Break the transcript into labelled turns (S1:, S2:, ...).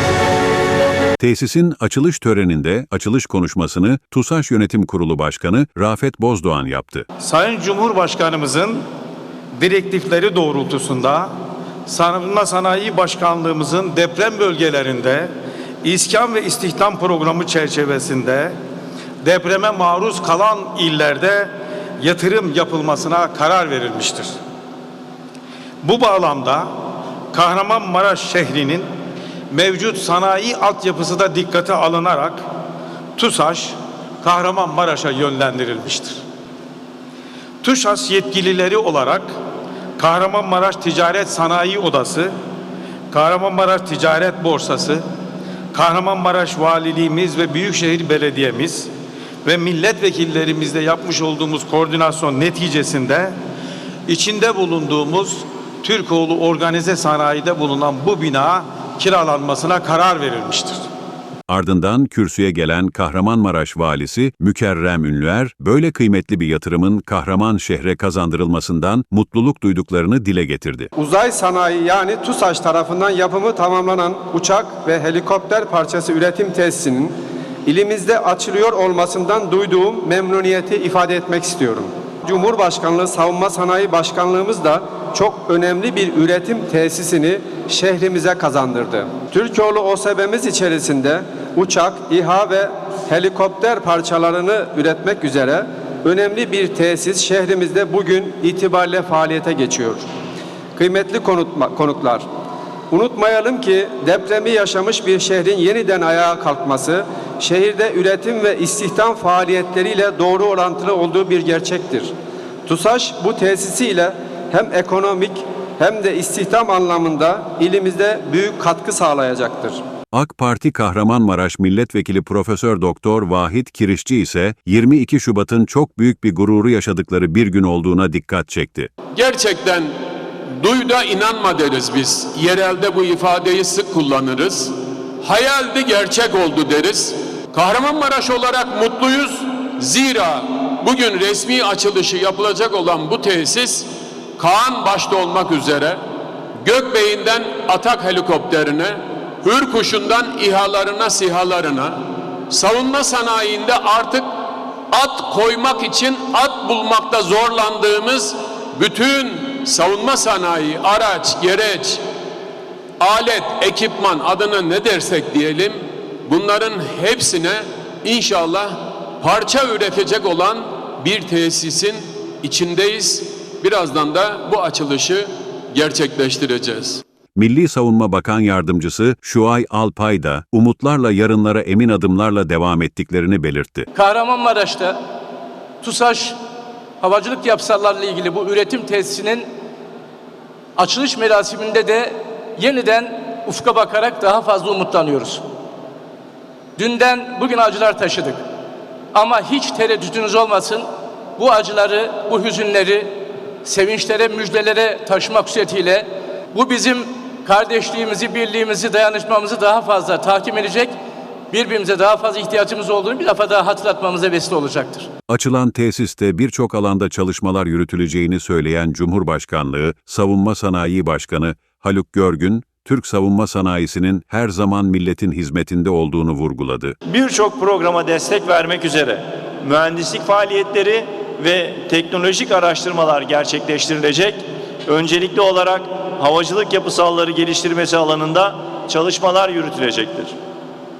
S1: Tesisin açılış töreninde açılış konuşmasını TUSAŞ Yönetim Kurulu Başkanı Rafet Bozdoğan yaptı.
S2: Sayın Cumhurbaşkanımızın direktifleri doğrultusunda Savunma Sanayi Başkanlığımızın deprem bölgelerinde iskan ve istihdam programı çerçevesinde depreme maruz kalan illerde yatırım yapılmasına karar verilmiştir. Bu bağlamda Kahramanmaraş şehrinin mevcut sanayi altyapısı da dikkate alınarak TUSAŞ Kahramanmaraş'a yönlendirilmiştir. TUSAŞ yetkilileri olarak Kahramanmaraş Ticaret Sanayi Odası, Kahramanmaraş Ticaret Borsası, Kahramanmaraş Valiliğimiz ve Büyükşehir Belediyemiz ve milletvekillerimizle yapmış olduğumuz koordinasyon neticesinde içinde bulunduğumuz Türkoğlu Organize Sanayi'de bulunan bu bina kiralanmasına karar verilmiştir.
S1: Ardından kürsüye gelen Kahramanmaraş valisi Mükerrem Ünlüer, böyle kıymetli bir yatırımın Kahraman şehre kazandırılmasından mutluluk duyduklarını dile getirdi.
S3: Uzay sanayi yani TUSAŞ tarafından yapımı tamamlanan uçak ve helikopter parçası üretim tesisinin ilimizde açılıyor olmasından duyduğum memnuniyeti ifade etmek istiyorum. Cumhurbaşkanlığı Savunma Sanayi Başkanlığımız da çok önemli bir üretim tesisini şehrimize kazandırdı. Türkoğlu OSB'miz içerisinde uçak, İHA ve helikopter parçalarını üretmek üzere önemli bir tesis şehrimizde bugün itibariyle faaliyete geçiyor. Kıymetli konuklar, unutmayalım ki depremi yaşamış bir şehrin yeniden ayağa kalkması, şehirde üretim ve istihdam faaliyetleriyle doğru orantılı olduğu bir gerçektir. TUSAŞ bu tesisiyle hem ekonomik hem de istihdam anlamında ilimizde büyük katkı sağlayacaktır.
S1: AK Parti Kahramanmaraş Milletvekili Profesör Doktor Vahit Kirişçi ise 22 Şubat'ın çok büyük bir gururu yaşadıkları bir gün olduğuna dikkat çekti.
S4: Gerçekten duy da inanma deriz biz. Yerelde bu ifadeyi sık kullanırız. Hayaldi gerçek oldu deriz. Kahramanmaraş olarak mutluyuz. Zira bugün resmi açılışı yapılacak olan bu tesis Kaan başta olmak üzere Gökbey'inden atak helikopterine, Hürkuş'undan İHA'larına, SİHA'larına, savunma sanayinde artık at koymak için at bulmakta zorlandığımız bütün savunma sanayi, araç, gereç, alet, ekipman adını ne dersek diyelim bunların hepsine inşallah parça üretecek olan bir tesisin içindeyiz. Birazdan da bu açılışı gerçekleştireceğiz.
S1: Milli Savunma Bakan Yardımcısı Şuay Alpay da umutlarla yarınlara emin adımlarla devam ettiklerini belirtti.
S5: Kahramanmaraş'ta TUSAŞ havacılık yapısallarla ilgili bu üretim tesisinin açılış merasiminde de yeniden ufka bakarak daha fazla umutlanıyoruz. Dünden bugün acılar taşıdık. Ama hiç tereddütünüz olmasın bu acıları, bu hüzünleri sevinçlere, müjdelere taşımak suretiyle bu bizim kardeşliğimizi, birliğimizi, dayanışmamızı daha fazla tahkim edecek, birbirimize daha fazla ihtiyacımız olduğunu bir defa daha hatırlatmamıza vesile olacaktır.
S1: Açılan tesiste birçok alanda çalışmalar yürütüleceğini söyleyen Cumhurbaşkanlığı Savunma Sanayi Başkanı Haluk Görgün, Türk savunma sanayisinin her zaman milletin hizmetinde olduğunu vurguladı.
S6: birçok programa destek vermek üzere mühendislik faaliyetleri ve teknolojik araştırmalar gerçekleştirilecek. Öncelikli olarak havacılık yapısalları geliştirmesi alanında çalışmalar yürütülecektir.